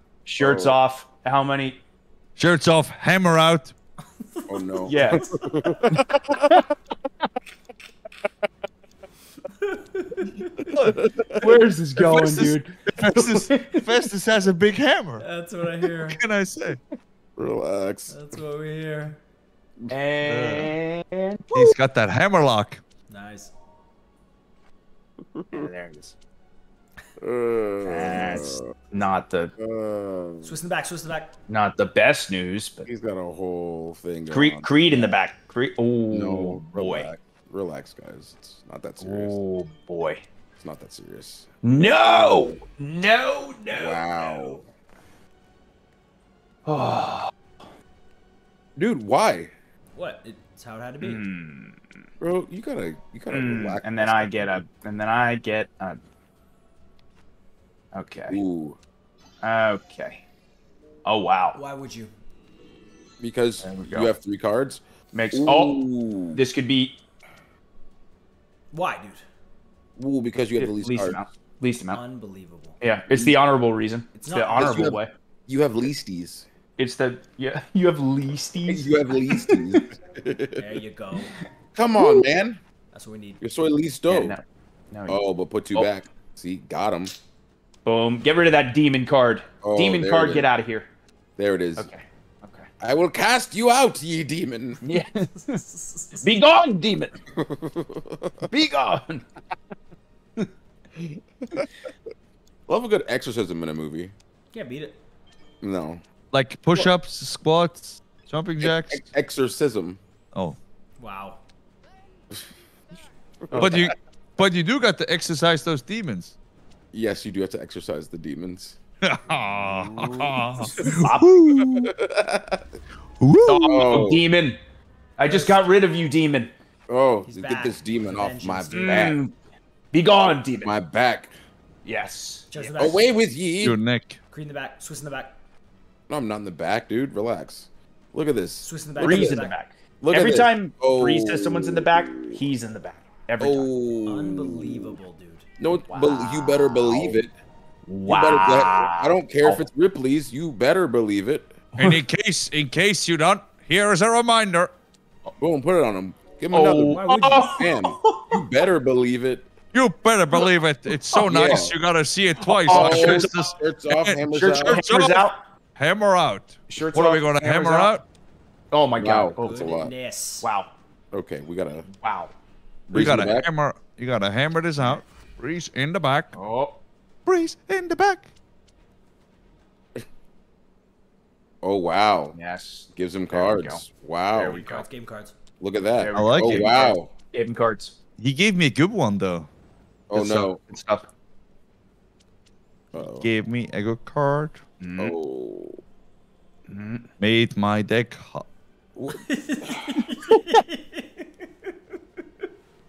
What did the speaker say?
Shirts Oh. off. How many? Shirts off, hammer out. Oh no. Yes. Where's this going, Festus- dude? Festus, Festus has a big hammer. That's what I hear. What can I say? Relax. That's what we hear. And He's got that hammer lock. Nice. And there it is. Uh, That's not the uh, Swiss in the back. Swiss in the back. not the best news, but he's got a whole thing. Going Creed, on. Creed in the back. Creed. Oh No, boy. relax. Relax, guys. It's not that serious. Oh boy. It's not that serious. No. No. No. Wow. Oh. Dude, why? What? It's how it had to be. Hmm. Bro, you gotta you gotta Mm, relax. and then I get a. And then I get a. Okay. Ooh. Okay. Oh wow. Why would you? Because There we go. you have three cards. Makes. Oh, Ooh. Oh, this could be Why, dude? Ooh, because you have the least, least, cards. amount. Least amount. Unbelievable. Yeah, it's the honorable reason. It's, It's the honorable Yes, you way. You have leasties. It's the yeah. You have leasties. You have leasties. There you go. Come on, man. That's what we need. You're so listo. Yeah, no, no, Oh, but put two Oh. back. See, got him. Boom. Get rid of that demon card. Oh, demon card, get out of here. There it is. Okay. Okay. I will cast you out, ye demon. Yeah. Be gone, demon. Be gone. Love a good exorcism in a movie. Can't beat it. No. Like push-ups, squats, jumping jacks. Ex- exorcism. Oh, Wow. but you, but you do got to exercise those demons. Yes, you do have to exorcise the demons. Oh, Oh. demon. I just got rid of you, demon. Oh, He's get back. this demon off my back. Mm. Be gone, demon. My back. Yes. Chugs in. Away with ye. Your neck. Creed in the back. Swiss in the back. No, I'm not in the back, dude. Relax. Look at this. Swiss in the back. Breeze in the back. Look at Every this. time Oh. Says someone's in the back, he's in the back. Every time. Oh. Unbelievable, dude. No, bel you better believe it. You Wow. better, I don't care if it's Ripley's. You better believe it. And in case, in case you don't, here is a reminder. Boom, put it on him. Give him Oh. another. Why you? Man, you better believe it. You better believe it. It's so Oh, nice. yeah. You gotta see it twice. Oh, shirts it's Shirts off, hammers Shirts out. Shirts hammers out. hammer out. Shirts What are we gonna hammer out? Oh my Wow. god. Oh, That's a lot. Wow. Okay, we gotta. Wow. We gotta hammer. You gotta hammer this out. Breeze in the back. Oh. Breeze in the back. Oh wow, Yes. gives him There we cards. There Wow, we go. Cards, game cards. look at that. I like oh it. wow. Gave him cards. He gave me a good one though. Oh Good no. stuff. Good stuff. Uh-oh. Gave me a good card. Mm. Oh. Mm. Made my deck hot.